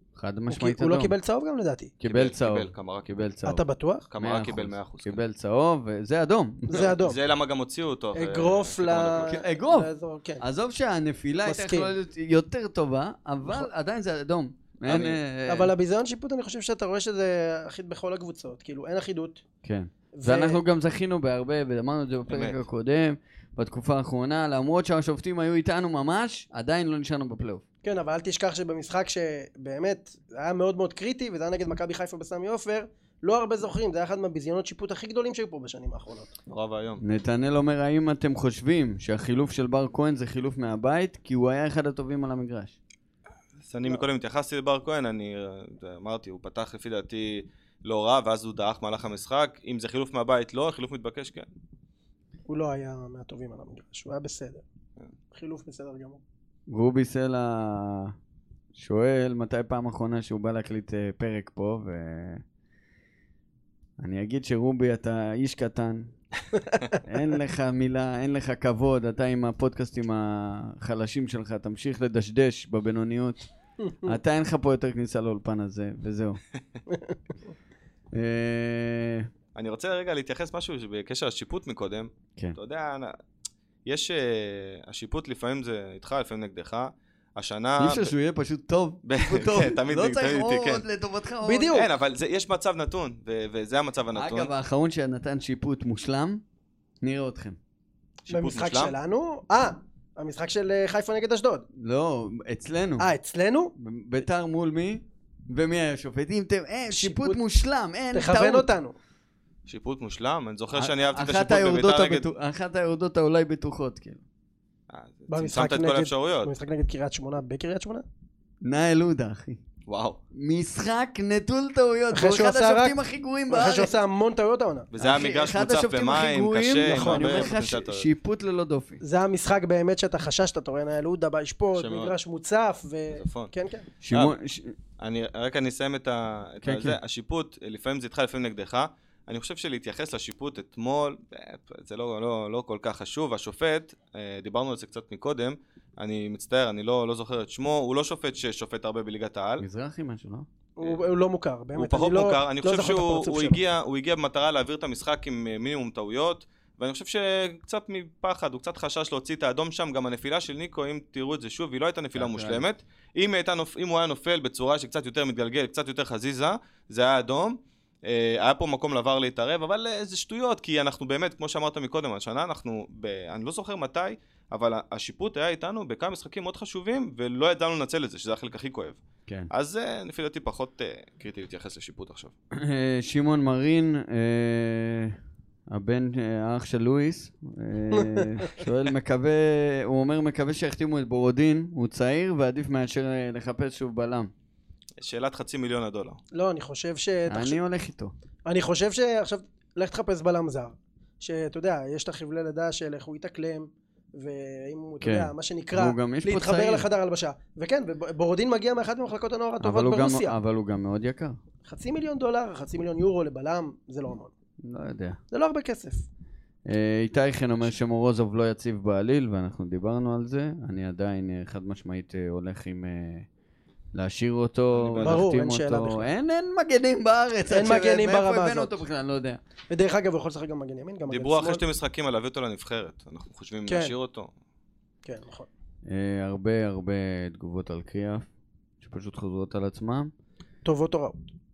חד הוא משמעית הוא אדום. לא קיבל צהוב גם לדעתי. קיבל צהוב. קיבל, קמרה קיבל. קיבל צהוב. אתה בטוח? קמרה מאה קיבל אחוז. 100 אחוז. כן. קיבל צהוב, וזה אדום. זה אדום. זה למה גם הוציאו אותו. אה, אחרי- אגרוף אחרי ל... כמה דקות. כן, אגרוף. לאזור, כן. עזוב שהנפילה הייתה מסכים. יכולה להיות יותר טובה, אבל נכון. עדיין זה אדום. אין... אבל- אה, אבל הביזיון שיפוט, אני חושב שאתה רואה שזה אחיד בכל הקבוצות. כאילו, אין אחידות. כן. ו- ואנחנו גם זכינו בהרבה, ואמרנו את זה בפרק אמת. הקודם, בתקופה האחרונה, למרות שהשופטים היו איתנו ממש, עדיין לא נשארנו בפלייאוף. כן, אבל אל תשכח שבמשחק שבאמת היה מאוד מאוד קריטי, וזה היה נגד מכבי חיפה בסמי עופר, לא הרבה זוכרים, זה היה אחד מהביזיונות שיפוט הכי גדולים שהיו פה בשנים האחרונות. נורא ואיום. נתנאל אומר, האם אתם חושבים שהחילוף של בר כהן זה חילוף מהבית? כי הוא היה אחד הטובים על המגרש. אז אני מקודם התייחסתי לבר כהן, אני אה, אמרתי, הוא פתח לפי דעתי לא רע, ואז הוא דעך במהלך המשחק. אם זה חילוף מהבית, לא, חילוף מתבקש, כן. הוא לא היה מהטובים על המגרש, הוא היה בסדר. חילוף בסדר גמור. רובי סלע שואל מתי פעם אחרונה שהוא בא להקליט אה, פרק פה, ו... אני אגיד שרובי, אתה איש קטן, אין לך מילה, אין לך כבוד, אתה עם הפודקאסטים החלשים שלך, תמשיך לדשדש בבינוניות. אתה אין לך פה יותר כניסה לאולפן הזה, וזהו. אה, אני רוצה רגע להתייחס משהו בקשר לשיפוט מקודם. כן. אתה יודע, אנ- יש... אה, השיפוט לפעמים זה איתך, לפעמים נגדך. השנה... אי אפשר שהוא יהיה פשוט טוב. ב- הוא טוב, אה, כן, תמיד לא נגד- צריך תמיד איתי, עוד כן. לטובתך עוד. בדיוק. אין, אבל זה- יש מצב נתון, ו- וזה המצב הנתון. אגב, האחרון שנתן שיפוט מושלם, נראה אתכם. שיפוט במשחק מושלם. שלנו? אה, המשחק של אה, חיפה נגד אשדוד. לא, אצלנו. אה, אצלנו? ב- ביתר מול מי? ומי היה שופט? אם אתם... אין, שיפוט שיפוט- מושלם, אין, טעות. תכוון אותנו. שיפוט מושלם? אני זוכר אח- שאני אהבתי את אה, אחת השיפוט היורדות בביתר נגד... הבטוח- אחת היורדות האולי בטוחות, כאילו. אה, זה- במשחק צמצמת את נגד- כל האפשרויות. במשחק נגד קריית שמונה, בקריית שמונה? נאל עודה, אחי. וואו. משחק נטול טעויות. אחרי הוא שהוא אחד עשה רק- השופטים הכי גרועים אחרי בארץ. שהוא עשה המון טעויות העונה. וזה היה אחי, מגרש אחד מוצף השופטים הכי במים, גרועים, קשה, עם נכון, אני הרבה אומר לך, ש- פוטנציאל טוב. שיפוט ללא דופי. זה המשחק באמת שאתה חששת, אתה רואה נהל עודה בא לשפוט, קשה מאוד. מגרש מוצף, ו... צפון. כן, כן. שמעון... ש- אני, רק אני אסיים את ה... את כן, הזה. כן. השיפוט, אה, לפעמים זה איתך, לפעמים נגדך. אני חושב שלהתייחס לשיפוט אתמול, זה לא, לא, לא כל כך חשוב. השופט, אה, דיברנו על זה קצת מקודם, אני מצטער, אני לא, לא זוכר את שמו, הוא לא שופט ששופט הרבה בליגת העל. אה, מזרחי משהו, לא? הוא הוא לא מוכר, כן. הוא באמת. פחות אני לא- מוכר, אני לא חושב זוכר את שהוא הפרצוף הוא שלו. הגיע, הוא הגיע במטרה להעביר את המשחק עם אה, מינימום טעויות, ואני חושב שקצת מפחד, הוא קצת חשש להוציא את האדום שם, גם הנפילה של ניקו, אם תראו את זה שוב, היא לא הייתה נפילה כן, מושלמת. אם, היא הייתה, נופ- אם הוא היה נופל בצורה שקצת יותר מתגלגל, קצת יותר חזיזה, זה היה אדום. אה, היה פה מקום לעבר להתערב, אבל אה, זה שטויות, כי אנחנו באמת, כמו שאמרת מקודם, השנה אנחנו, ב... אני לא זוכר מתי, אבל ה- השיפוט היה איתנו בכמה משחקים מאוד חשובים, ולא ידענו לנצל את זה, שזה החלק הכי כואב. כן. אז זה, לפי דעתי, פחות אה, קריטי להתייחס לשיפוט עכשיו. אה, שמעון מרין, אה, הבן, אה, האח של לואיס, אה, שואל, מקווה, הוא אומר, מקווה שיחתימו את בורודין, הוא צעיר ועדיף מאשר אה, לחפש שוב בלם. שאלת חצי מיליון הדולר. לא, אני חושב ש... אני הולך איתו. אני חושב שעכשיו, לך תחפש בלם זר. שאתה יודע, יש את החבלי לידה של איך הוא יתאקלם, ואם הוא, אתה כן. יודע, מה שנקרא, והוא גם- יש פה להתחבר צעיר. לחדר הלבשה. וכן, ובורודין מגיע מאחת ממחלקות הנוער אבל הטובות הוא, גם, ברוסיה. אבל הוא גם מאוד יקר. חצי מיליון דולר, חצי מיליון יורו לבלם, זה לא המון. לא יודע. זה לא הרבה כסף. אה, איתי חן אומר שמורוזוב לא יציב בעליל, ואנחנו דיברנו על זה. אני עדיין אה, חד משמעית אה, הולך עם... אה, להשאיר אותו, אני בעד. ברור, להחתים אין שאלה אותו. בכלל. אין, אין מגנים בארץ. אין עד ש- מגנים מאיפה ברמה הבאנו הזאת. אותו בכלל? לא יודע. ודרך אגב, הוא יכול לשחק גם מגן ימין, גם מגן שמאל. דיברו אחרי שתי משחקים על להביא אותו לנבחרת. אנחנו חושבים כן. להשאיר אותו. כן, נכון. אה, הרבה הרבה תגובות על קריאף, שפשוט חוזרות על עצמם. טובות או רעות.